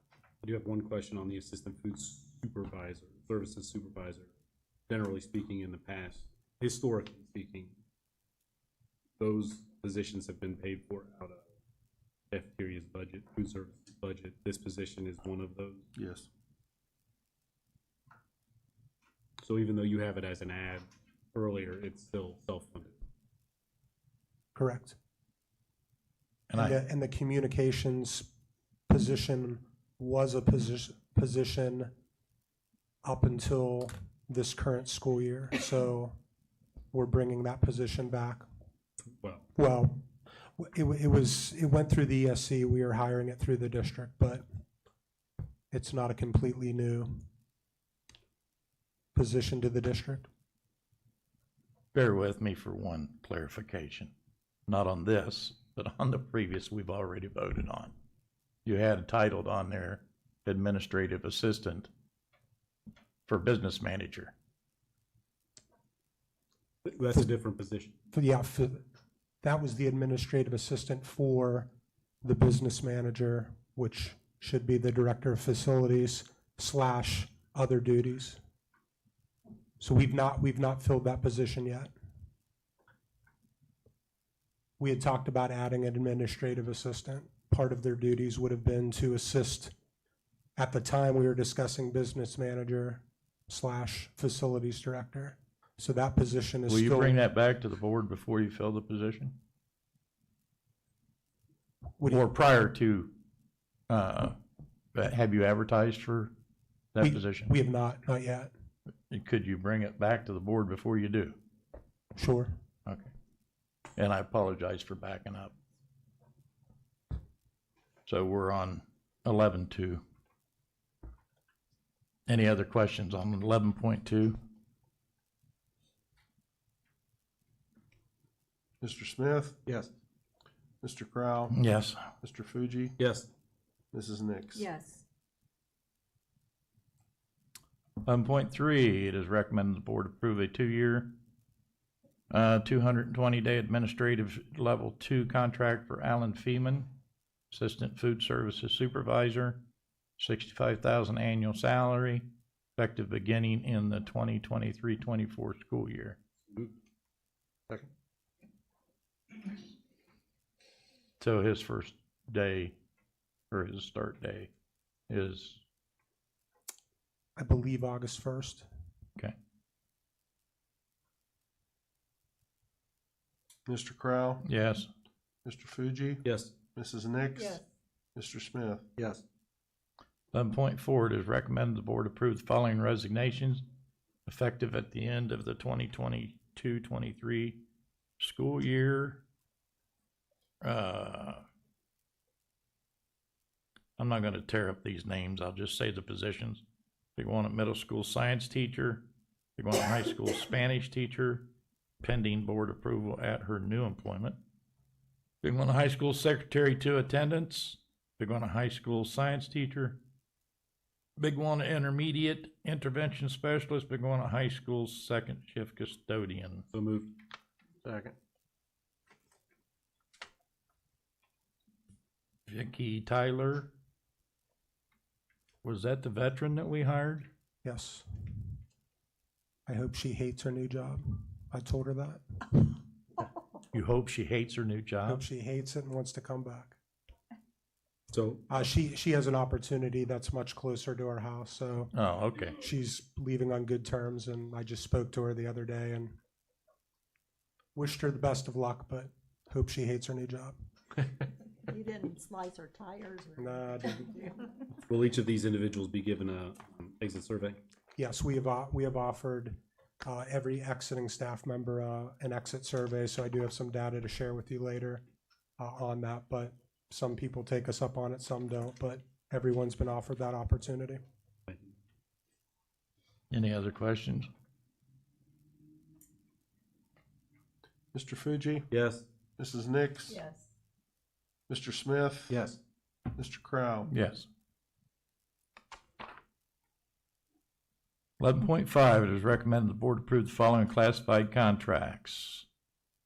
I do have one question on the assistant food supervisor, services supervisor. Generally speaking, in the past, historically speaking, those positions have been paid for out of cafeteria's budget, food services budget. This position is one of those. Yes. So even though you have it as an ad earlier, it's still self-funded. Correct. And And I, the, and the communications position was a position, position up until this current school year. So we're bringing that position back. Well, Well, w- it, wa- it was, it went through the ESC. We are hiring it through the district, but it's not a completely new position to the district. bear with me for one clarification, not on this, but on the previous we've already voted on. You had titled on there administrative assistant for business manager. th- that's a different position. For- Yeah, for- that was the administrative assistant for the business manager, which should be the director of facilities slash other duties. So we've not, we've not filled that position yet. We had talked about adding an administrative assistant. Part of their duties would have been to assist, at the time, we were discussing business manager slash facilities director. So that position is Will still. you bring that back to the board before you fill the position? What do you- Or prior to, uh, but have you advertised for that We- position? We have not, not yet. Could you bring it back to the board before you do? Sure. Okay. And I apologize for backing up. So we're on eleven two. Any other questions on eleven point two? Mr. Smith? Yes. Mr. Crowe? Yes. Mr. Fuji? Yes. Mrs. Nix? Yes. Um, point three, it is recommended the board approve a two-year, uh, two hundred and twenty-day administrative level two contract for Alan Feeman, Assistant Food Services Supervisor, sixty-five thousand annual salary, effective beginning in the 2023-24 school year. Second. So his first day, or his start day is, I believe August 1st. Mr. Crowe? yes, Mr. Fuji? Yes. Mrs. Nix? Yes. Mr. Smith? Yes. Eleven point four, it is recommended the board approve the following resignations effective at the end of the 2022-23 school year. Uh, I'm not gonna tear up these names, I'll just say the positions. Big one, a middle school science teacher, big one, a high school Spanish teacher, pending board approval at her new employment. Big one, a high school secretary to attendance. Big one, a high school science teacher. Big one, intermediate intervention specialist. Big one, a high school second shift custodian. So moved. Second. Vicky Tyler. Was that the veteran that we hired? Yes. I hope she hates her new job. I told her that. You hope she hates her new I hope job? she hates it and wants to come back. So Uh, she, she has an opportunity that's much closer to our house, so Oh, okay. she's leaving on good terms, and I just spoke to her the other day and wished her the best of luck, but hope she hates her new job. You didn't slice her tires or? Nah, I didn't. will each of these individuals be given a um, exit survey? Yes, we have, o- we have offered uh, every exiting staff member uh, an exit survey, so I do have some data to share with you later uh, on that, but some people take us up on it, some don't, but everyone's been offered that opportunity. Any other questions? Mr. Fuji? Yes. Mrs. Nix? Yes. Mr. Smith? Yes. Mr. Crowe? Yes. Eleven point five, it is recommended the board approve the following classified contracts.